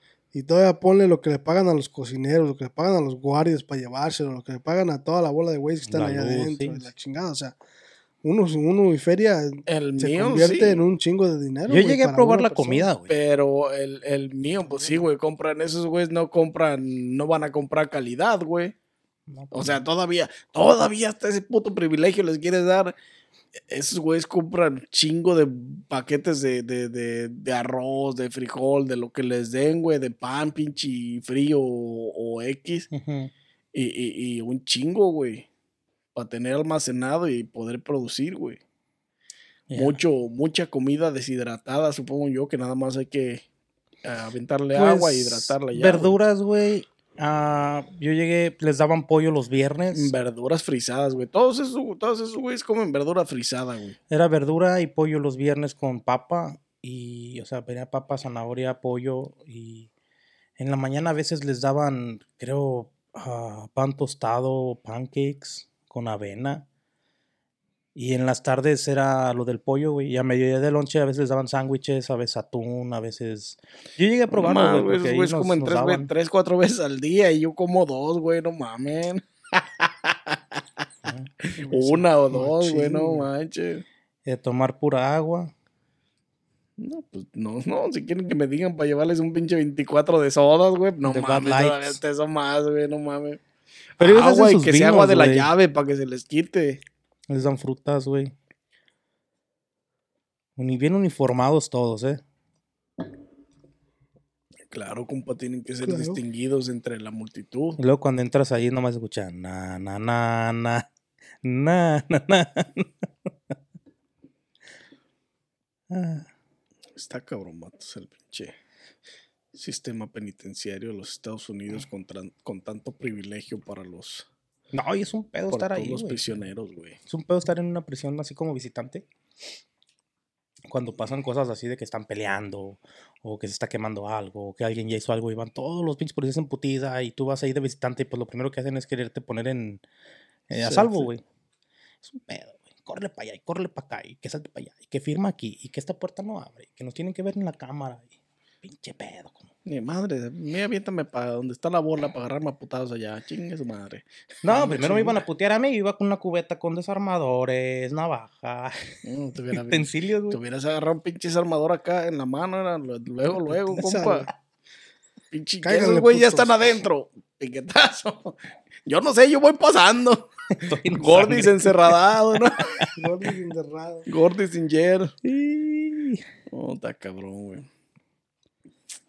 Y todavía ponle lo que le pagan a los cocineros, lo que le pagan a los guardias para llevárselo, lo que le pagan a toda la bola de güeyes que están La allá adentro, sí. la chingada. O sea, uno, uno y feria El se mío, convierte sí. en un chingo de dinero. Yo llegué a probar la persona. comida, güey. Pero el, el mío, pues sí, güey, compran, esos güeyes no compran, no van a comprar calidad, güey. No, O pues, sea, todavía, todavía hasta ese puto privilegio les quieres dar. Esos güeyes compran chingo de paquetes de, de, de, de arroz, de frijol, de lo que les den, güey, de pan, pinche frío o, o X. y, y un chingo, güey. Para tener almacenado y poder producir, güey. Mucho, mucha comida deshidratada, supongo yo, que nada más hay que eh, aventarle Pues, agua y hidratarla ya. Verduras, güey. ah, yo llegué, les daban pollo los viernes. Verduras frisadas, güey. Todos esos, todos esos güeyes comen verdura frisada, güey. Era verdura y pollo los viernes con papa. Y, o sea, venía papa, zanahoria, pollo. Y en la mañana a veces les daban, creo, ah, pan tostado, pancakes con avena. Y en las tardes era lo del pollo, güey. Y a mediodía de lonche a veces daban sándwiches, a veces atún, a veces... Yo llegué a probarlo, No güey, porque nos- comen nos tres, ve- tres, cuatro veces al día y yo como dos, güey, no mamen. Una o dos, güey, no manches. De tomar pura agua. No, pues no, no, si quieren que me digan para llevarles un pinche 24 de sodas, güey, no De mames, todavía hasta eso más, güey, no mames. Pero sus que sea agua de la llave para que se les quite. Les dan frutas, güey. Uni- Bien uniformados todos, ¿eh? Claro, compa, tienen que ser Claro. distinguidos entre la multitud. Y luego cuando entras ahí nomás escuchas na, na, na, na, na, na, na. Ah, Está cabrón, matos, el pinche sistema penitenciario de los Estados Unidos con, con tanto privilegio para los, No, y es un pedo estar todos ahí, los prisioneros, güey. Es un pedo estar en una prisión así como visitante. Cuando pasan cosas así de que están peleando, o que se está quemando algo, o que alguien ya hizo algo y van todos los pinches policías en putida y tú vas ahí de visitante y pues lo primero que hacen es quererte poner en eh, a Sí, salvo, sí. güey. Es un pedo, güey. Córrele para allá y córrele para acá y que salte para allá y que firma aquí y que esta puerta no abre y que nos tienen que ver en la cámara. Y, pinche pedo. Como. Ni madre, mira, aviéntame para donde está la bola para agarrarme a putados allá. Chingue su madre. No, me primero me iban a putear a mí, iba con una cubeta con desarmadores, navaja, te utensilios, te güey. hubieras agarrado un pinche desarmador acá en la mano, era luego, luego, compa. Pinche, esos güey ya están adentro. Piquetazo. Yo no sé, yo voy pasando. En Gordis sangre. encerradado, ¿no? Gordis encerrado. Gordis sin yer. Sí. Oh, está cabrón, güey.